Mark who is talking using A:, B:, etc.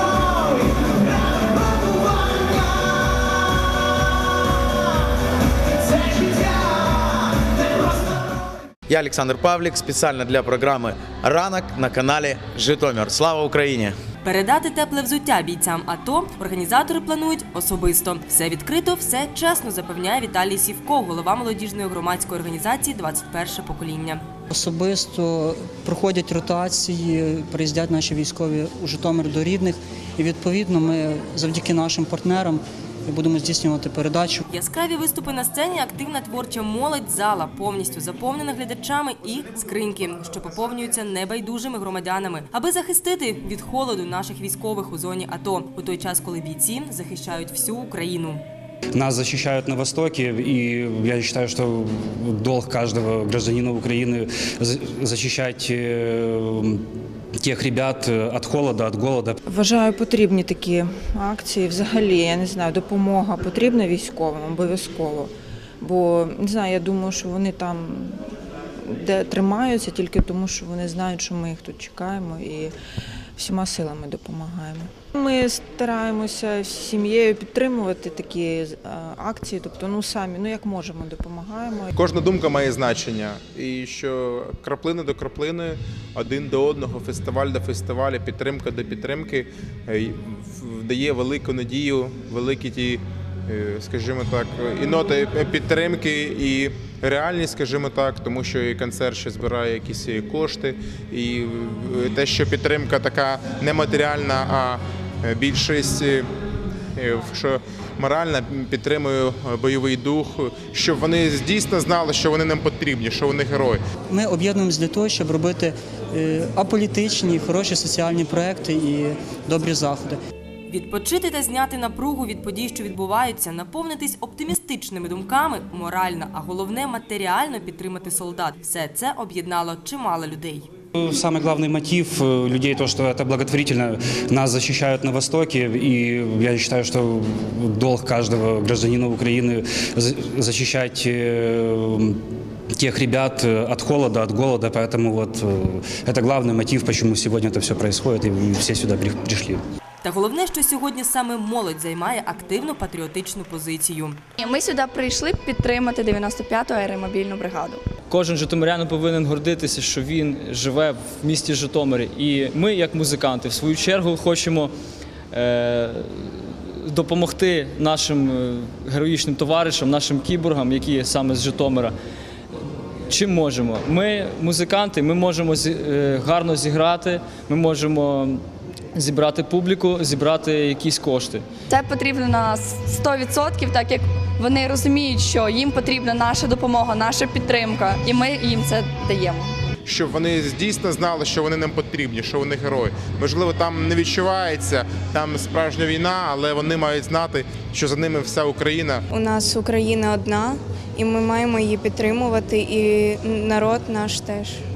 A: Я Александр Павлик, специально для программы «Ранок» на канале «Житомир». Слава Украине!
B: Передати тепле взуття бійцям АТО організатори планують особисто. Все відкрито, все чесно, запевняє Віталій Сівко, голова молодіжної громадської організації «21 покоління.
C: Особисто проходять ротації, приїздять наші військові у Житомир до рідних. І відповідно ми завдяки нашим партнерам будемо здійснювати передачу.
B: Яскраві виступи на сцені, активна творча молодь зала, повністю заповнена глядачами і скриньки, що поповнюються небайдужими громадянами, аби захистити від холоду наших військових у зоні АТО у той час, коли бійці захищають всю Україну.
D: Нас защищают на Востоке, и я считаю, что долг каждого гражданина Украины за- защищать э, тех ребят від от холода, від голода.
E: Вважаю, потрібні такі акції. Взагалі, я не знаю, допомога потрібна військовим обов'язково. Бо не знаю, я думаю, що вони там де тримаються тільки тому, що вони знають, що ми їх тут чекаємо і всіма силами допомагаємо. Ми стараємося з сім'єю підтримувати такі е, акції, тобто ну самі, ну як можемо, допомагаємо.
F: Кожна думка має значення, і що краплина до краплини, один до одного, фестиваль до фестивалю, підтримка до підтримки е, дає велику надію, великі ті, скажімо так, і ноти підтримки, і реальність, скажімо так, тому що і концерт ще збирає якісь кошти, і е, те, що підтримка така нематеріальна, а е, більшість. е, Е, що морально підтримую е, бойовий дух, щоб вони дійсно знали, що вони нам потрібні, що вони герої.
C: Ми об'єднуємось для того, щоб робити е, аполітичні, хороші соціальні проекти і добрі заходи.
B: Відпочити та зняти напругу від подій, що відбуваються, наповнитись оптимістичними думками, морально, а головне матеріально підтримати солдат. Все це об'єднало чимало людей.
D: Самый главный мотив е, людей то, что это благотворительно. Нас защищают на Востоке, и я считаю, что долг каждого гражданина Украины защищать е, тех ребят е, от холода, от голода. Поэтому вот это главный мотив, почему сегодня это все происходит, и все сюда пришли.
B: Та головне, що сьогодні саме молодь займає активну патріотичну позицію.
G: Ми сюди прийшли підтримати 95-ту аеромобільну бригаду.
H: Кожен житомирянин повинен гордитися, що він живе в місті Житомирі. І ми, як музиканти, в свою чергу хочемо е, допомогти нашим е, героїчним товаришам, нашим кіборгам, які саме з Житомира. Чим можемо? Ми, музиканти, ми можемо е, гарно зіграти, ми можемо зібрати публіку, зібрати якісь кошти.
G: Це потрібно на 100%, так як вони розуміють, що їм потрібна наша допомога, наша підтримка, і ми їм це даємо.
F: Щоб вони дійсно знали, що вони нам потрібні, що вони герої. Можливо, там не відчувається там справжня війна, але вони мають знати, що за ними вся Україна.
I: У нас Україна одна, і ми маємо її підтримувати, і народ наш теж.